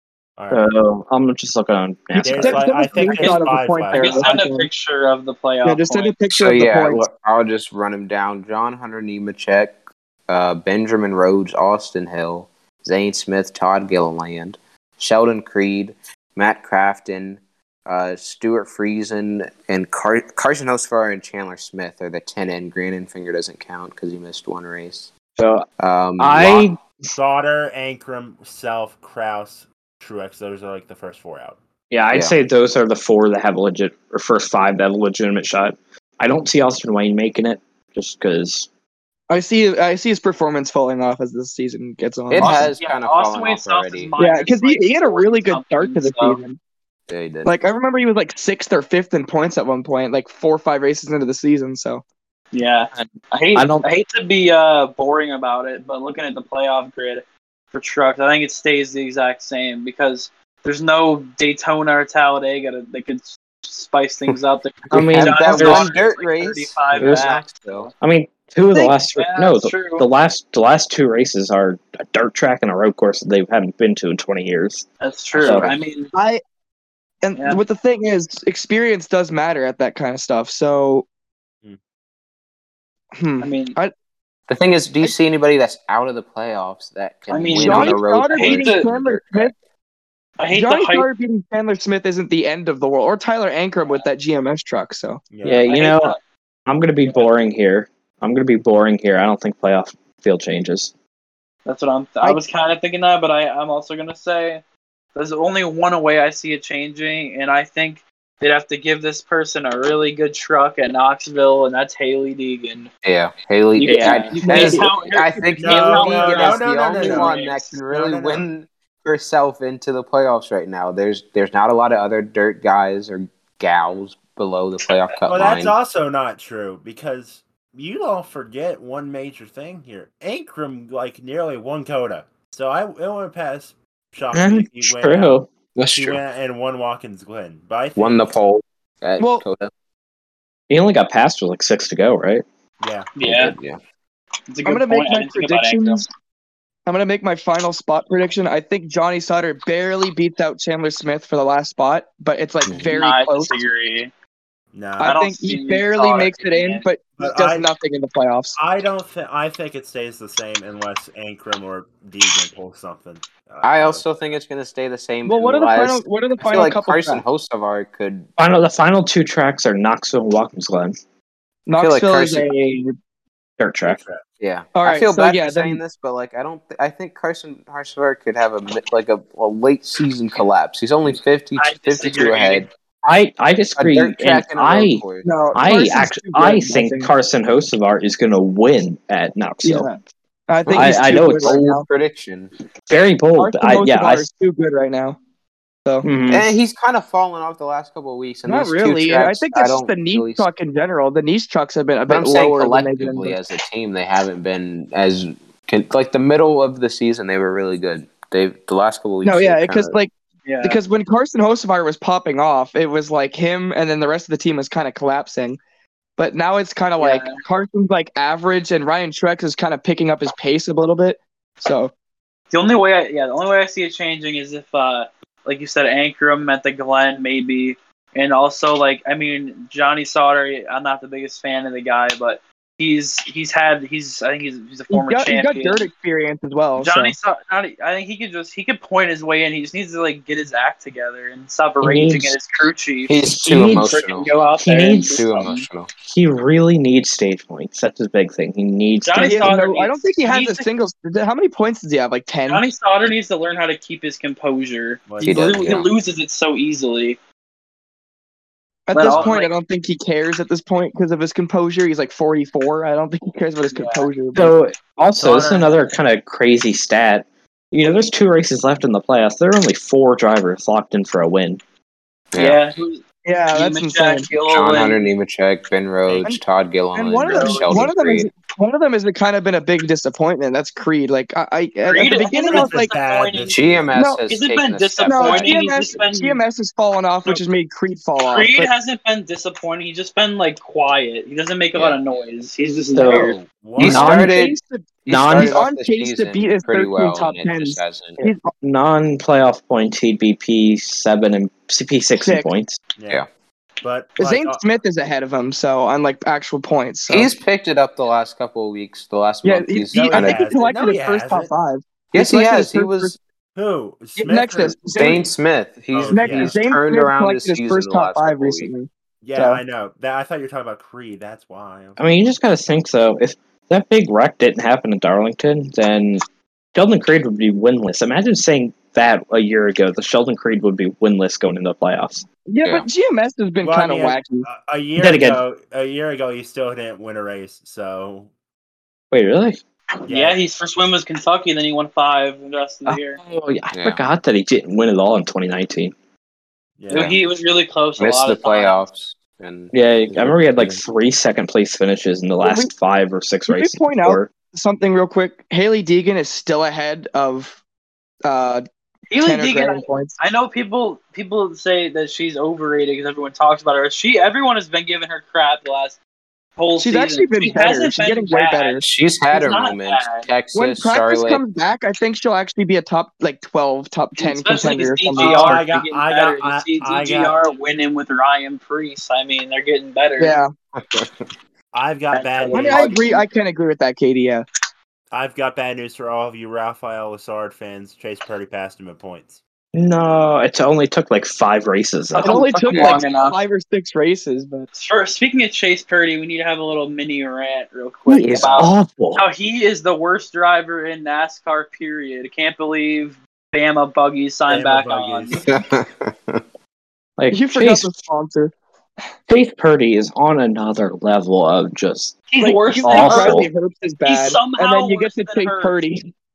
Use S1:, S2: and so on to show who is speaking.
S1: all right.
S2: So I'm just looking on NASCAR.
S1: There's like, I think there's
S3: screenshot of the
S1: five
S3: point
S1: left.
S3: there.
S4: You can send a
S3: Awesome.
S4: picture of the playoff
S3: Yeah, just send a
S4: points.
S3: picture
S5: So
S3: of the
S5: yeah,
S3: points.
S5: look, I'll just run them down. John Hunter Nemechek, uh, Benjamin Rhodes, Austin Hill, Zane Smith, Todd Gilliland, Sheldon Creed, Matt Crafton, uh, Stuart Friesen, and Car- Carson Hosfar and Chandler Smith are the ten end. Granon Finger doesn't count because he missed one race.
S2: So
S5: Um, Lott-
S2: I
S1: Sauter, Ankrum, Self, Kraus, Truex. Those are like the first four out.
S2: yeah, I'd
S5: Yeah.
S2: say those are the four that have a legit or first five that have a legitimate shot. I don't see Austin Wayne making it just because
S3: I see. I see his performance falling off as this season gets on.
S5: It
S4: Austin-
S5: has
S4: yeah,
S5: kind of
S4: Austin
S5: fallen
S4: Wayne
S5: off
S4: South is
S5: already.
S4: my-
S3: yeah, because he, he had a really good start to the
S4: Something, so-
S3: season.
S5: Yeah, he did.
S3: Like I remember he was like sixth or fifth in points at one point, like four or five races into the season. So
S4: Yeah,
S2: I-
S4: I hate.
S2: I
S4: I,
S2: don't-
S4: hate to be uh, boring about it, but looking at the playoff grid for trucks, I think it stays the exact same because there's no Daytona or Talladega that, that could s- spice things up. That
S2: I mean,
S5: Have that
S2: there's-
S5: one dirt race.
S4: 35
S2: there's-
S4: back.
S5: though.
S2: I mean two of the
S3: Think-
S2: last three,
S4: Yeah,
S2: no
S4: that's
S2: the,
S4: true.
S2: the last the last two races are a dirt track and a road course that they haven't been to in 20 years.
S4: That's true.
S2: Okay.
S4: I mean,
S3: I and
S4: Yeah.
S3: what the thing is, experience does matter at that kind of stuff. So,
S1: Hmm.
S3: hmm.
S4: I mean,
S5: The thing is, do you see anybody that's out of the playoffs that can
S4: I mean,
S5: win on
S3: Johnny
S5: the road?
S3: Sauter
S5: course
S3: beating
S5: and the
S3: Chandler
S5: dirt track?
S4: I hate
S3: Johnny
S4: the hype.
S3: Carter beating Chandler Smith isn't the end of the world, or Tyler Ankrum with that GMS truck. So
S2: Yeah,
S4: I
S2: you
S4: hate
S2: know,
S4: that.
S2: I'm gonna be boring here. I'm gonna be boring here. I don't think playoff field changes.
S4: That's what I'm. I was kind of thinking that, but I, I'm also gonna say there's only one way I see it changing, and I think they'd have to give this person a really good truck at Knoxville, and that's Haley Deegan.
S5: Yeah, Haley.
S4: You
S5: yeah,
S4: can't- you
S5: that
S4: can't
S5: is-
S4: count her-
S5: I think
S1: No,
S5: Haley
S1: no,
S5: Deegan
S1: no,
S5: is
S1: no, no,
S5: the
S1: no,
S5: only
S1: no.
S5: one that can really
S1: no, no.
S5: win herself into the playoffs right now. There's there's not a lot of other dirt guys or gals below the playoff cut
S1: Well,
S5: line.
S1: that's also not true because you all forget one major thing here. Ankrum like nearly won Coda, so I it went past shocking. if He went out.
S2: True.
S5: That's
S1: He went out and won Watkins Glen, but I think,
S5: Won the poll at
S3: Well-
S5: Coda.
S2: He only got past with like six to go, right?
S1: yeah.
S4: Yeah,
S5: yeah.
S4: it's a
S3: I'm
S4: good
S3: gonna
S4: point.
S3: make
S4: I
S3: my
S4: didn't think about Ankrum.
S3: predictions. I'm gonna make my final spot prediction. I think Johnny Sutter barely beats out Chandler Smith for the last spot, but it's like
S5: Mhm.
S3: very
S4: Nah, I
S3: close.
S4: disagree.
S1: No,
S3: I,
S4: I don't
S3: think he
S4: see
S3: barely
S4: Sutter
S3: makes it
S4: getting
S3: in,
S4: in.
S3: but he
S1: But
S3: does
S1: I-
S3: nothing in the playoffs.
S1: I don't think I think it stays the same unless Ankrum or Deegan pulls something. Uh,
S5: I also think it's going to stay the same.
S3: Well, what are the
S5: unless-
S3: final? What are the
S5: I feel
S3: final
S5: like
S3: couple?
S5: Carson
S3: tracks?
S5: Hostevar could.
S2: Final the final two tracks are Knoxville and Watkins Glen.
S5: I feel like
S3: Knoxville is
S5: Carson-
S3: a.
S2: Dirt
S1: Uh,
S2: track.
S5: Yeah,
S3: All right,
S5: I feel
S3: so
S5: bad
S3: yeah,
S5: for
S3: then-
S5: saying this, but like I don't. Th- I think Carson Hostevar could have a mi- like a, a late season collapse. He's only 50,
S4: I
S5: 52
S4: disagree.
S5: ahead.
S2: I I
S5: A
S2: disagree.
S5: dirt
S2: And
S5: track and a road
S2: I
S5: course.
S3: No,
S2: I
S3: Carson's
S2: actually
S3: too good,
S2: I think
S3: think.
S2: Carson Hosevar is gonna win at
S3: Yeah,
S2: Knoxville.
S3: I think
S2: I-
S3: he's too
S2: I know
S3: good
S2: it's
S3: right now.
S5: Bold prediction.
S2: Very bold.
S3: Carson
S2: Oh, I, yeah, I,
S3: Hocevar is too good right now. So
S2: mhm.
S5: And he's kind of fallen off the last couple of weeks. And
S3: not
S5: those
S3: really.
S5: Two
S3: I
S5: tracks,
S3: think that's
S5: don't
S3: just the niche
S5: really-
S3: truck in general. The niche trucks have been a
S5: But
S3: bit
S5: I'm saying
S3: lower than they've been.
S5: collectively as a team, they haven't been as con- like the middle of the season. They were really good. They the last couple of weeks.
S3: no, yeah,
S5: they've
S3: because
S5: kinda-
S3: like
S4: Yeah,
S3: because when Carson Hosevar was popping off, it was like him, and then the rest of the team was kind of collapsing. But now it's kind of like
S4: Yeah.
S3: Carson's like average, and Ryan Trex is kind of picking up his pace a little bit. So
S4: the only way. I, yeah, the only way I see it changing is if, uh, like you said, Ankrum at the Glen maybe, and also like I mean Johnny Sauter. I'm not the biggest fan of the guy, but he's he's had he's I think he's he's a
S3: he's
S4: former
S3: got, he's got
S4: champion.
S3: dirt experience as well. so.
S4: Johnny, Sau- Johnny, I think he could just he could point his way in. He just needs to like get his act together and stop
S2: He
S4: raging
S2: needs-
S4: at his crew chief.
S5: he's
S2: he
S5: too
S2: needs
S5: emotional.
S4: Freaking go out
S2: He
S4: there and
S2: needs-
S4: do
S5: Too
S4: something.
S5: emotional.
S2: He really needs stage points. That's his big thing. He needs.
S3: He
S4: Johnny-
S2: Stage.
S3: has
S4: Sauter
S3: no- I don't
S4: needs-
S3: think he has
S4: needs
S3: a
S4: to-
S3: single. How many points does he have? Like ten.
S4: Johnny Sauter needs to learn how to keep his composure.
S1: Well,
S4: He,
S1: he
S5: does,
S4: lo- he
S5: yeah.
S4: loses it so easily.
S3: At
S4: But
S3: this
S4: I'll-
S3: point, I
S4: like-
S3: don't think he cares. At this point, because of his composure, he's like 44. I don't think he cares about his
S4: Yeah.
S3: composure. but-
S2: So also, this is
S1: Connor-
S2: another kind of crazy stat. You know, there's two races left in the playoffs. There are only four drivers locked in for a win.
S4: Yeah,
S3: yeah, that's
S5: John
S3: insane.
S5: Hunter
S4: Gilliland.
S5: Nemechek, Ben Rhodes,
S3: And-
S5: Todd Gilliland,
S3: And one of them,
S4: Rhodes,
S5: Sheldon
S3: one of them is
S5: Creed.
S3: one of them has kind of been a big disappointment. That's Creed. Like I, I at
S4: Creed,
S3: the
S4: I think
S3: beginning, I
S4: it
S3: was
S1: It's
S3: like, "Ah,
S1: bad
S4: disappointing.
S1: this season.
S5: GMS
S3: No,
S5: has
S4: Has it
S5: taken
S4: been
S5: a step
S3: no,
S4: disappointing?
S5: back.
S3: GMS,
S4: He's been-
S3: GMS has fallen off, which has made Creed fall off.
S4: Creed
S3: But
S4: hasn't been disappointing. He's just been like quiet. He doesn't make a lot of noise. He's just
S2: So-
S4: there.
S1: Oh, What?
S5: He
S3: he's on
S5: started-
S3: pace to,
S5: He
S2: Non-
S5: started
S3: he's
S5: off
S3: on
S5: the
S3: pace to
S5: season
S3: beat his
S5: pretty
S3: 13
S5: well,
S3: top
S5: and it
S3: 10s.
S5: just hasn't.
S3: he's
S2: Non-playoff points, he'd be P seven and P six in
S3: Six.
S2: points.
S5: Yeah.
S1: But like,
S3: Zane
S1: uh,
S3: Smith is ahead of him. So on like actual points. So.
S5: He's picked it up the last couple of weeks, the last
S3: yeah,
S5: month.
S3: he,
S5: He's
S3: he, I
S1: No, he
S3: think he
S1: hasn't.
S3: collected
S1: No,
S3: his
S1: he
S3: first top
S1: hasn't.
S3: five.
S5: yes, he
S3: collected
S5: has.
S3: his
S5: He
S3: first-
S5: was
S1: who? Smith
S3: Next
S1: or-
S3: is
S5: Zane Smith. He's
S1: Oh, yeah.
S5: he's
S3: Zane
S5: turned
S3: Smith
S5: around his
S3: collected his
S5: season
S3: first
S5: the
S3: top
S5: last
S3: five
S5: couple of weeks.
S3: recently.
S1: Yeah,
S3: So-
S1: I know. That I thought you were talking about Creed. That's why.
S2: I mean, you just gotta think though. If that big wreck didn't happen in Darlington, then Sheldon Creed would be winless. Imagine saying that a year ago. The Sheldon Creed would be winless going into the playoffs.
S3: Yeah,
S5: Yeah.
S3: but GMS has been
S1: Well, I
S3: kind of
S1: mean,
S3: wacky.
S1: A, a year
S2: Then again-
S1: ago, a year ago, he still didn't win a race. So
S2: Wait, really?
S4: Yeah, his first win was Kentucky, then he won five the rest
S3: Ah.
S4: of the year.
S2: Oh, yeah, I
S5: Yeah.
S2: forgot that he didn't win at all in 2019.
S1: yeah.
S4: He was really close. a
S5: Missed
S4: lot
S5: the
S4: of times.
S5: playoffs. And
S2: Yeah, I remember he had like three second place finishes in the last five or six
S3: did we
S2: races.
S3: point out-
S2: before.
S3: Something real quick. Haley Deegan is still ahead of uh
S4: Haley
S3: Tanner Gray
S4: Deegan,
S3: in points.
S4: I know people people say that she's overrated because everyone talks about her. She everyone has been giving her crap the last whole
S3: She's
S4: season.
S3: actually been
S4: She
S3: better.
S4: hasn't
S3: She's
S4: been
S3: getting way
S4: bad.
S3: better.
S5: she's had
S4: He's
S5: her
S4: not
S5: moments.
S4: bad.
S3: When
S5: Texas,
S3: practice
S5: Charlotte.
S3: comes back, I think she'll actually be a top like twelve, top ten
S4: Especially
S3: contender or
S4: because
S3: something.
S1: DGR Oh,
S4: DGR is
S1: I got-
S4: getting
S1: I got-
S4: better.
S1: I-
S4: you see
S1: I
S4: DGR
S1: got-
S4: winning with Ryan Priest. I mean, they're getting better.
S3: Yeah.
S1: I've got bad
S4: That's
S3: I
S4: how
S1: news.
S3: mean I agree I can agree with that, Katie, yeah.
S1: I've got bad news for all of you Raphael Lassard fans. Chase Purdy passed him in points.
S2: No, it only took like five races.
S3: It only took
S4: fucking
S3: like
S4: long enough.
S3: five or six races, but
S4: First, speaking of Chase Purdy, we need to have a little mini rant real quick
S2: He is
S4: about
S2: awful.
S3: Oh,
S4: how he is the worst driver in NASCAR. Period. Can't believe Bama Buggy
S1: Bama
S4: signed back
S1: Buggies.
S4: on.
S2: Like
S3: you forgot
S2: Chase,
S3: the sponsor.
S2: Chase Purdy is on another level of just
S4: He's
S3: Like,
S4: worse
S3: you
S4: than
S3: think
S2: awful.
S4: Herbst.
S3: Bradley Herbst is bad, and
S4: somehow
S3: then you get
S4: worse
S3: to
S4: than
S3: take
S4: Herbst.
S3: Purdy.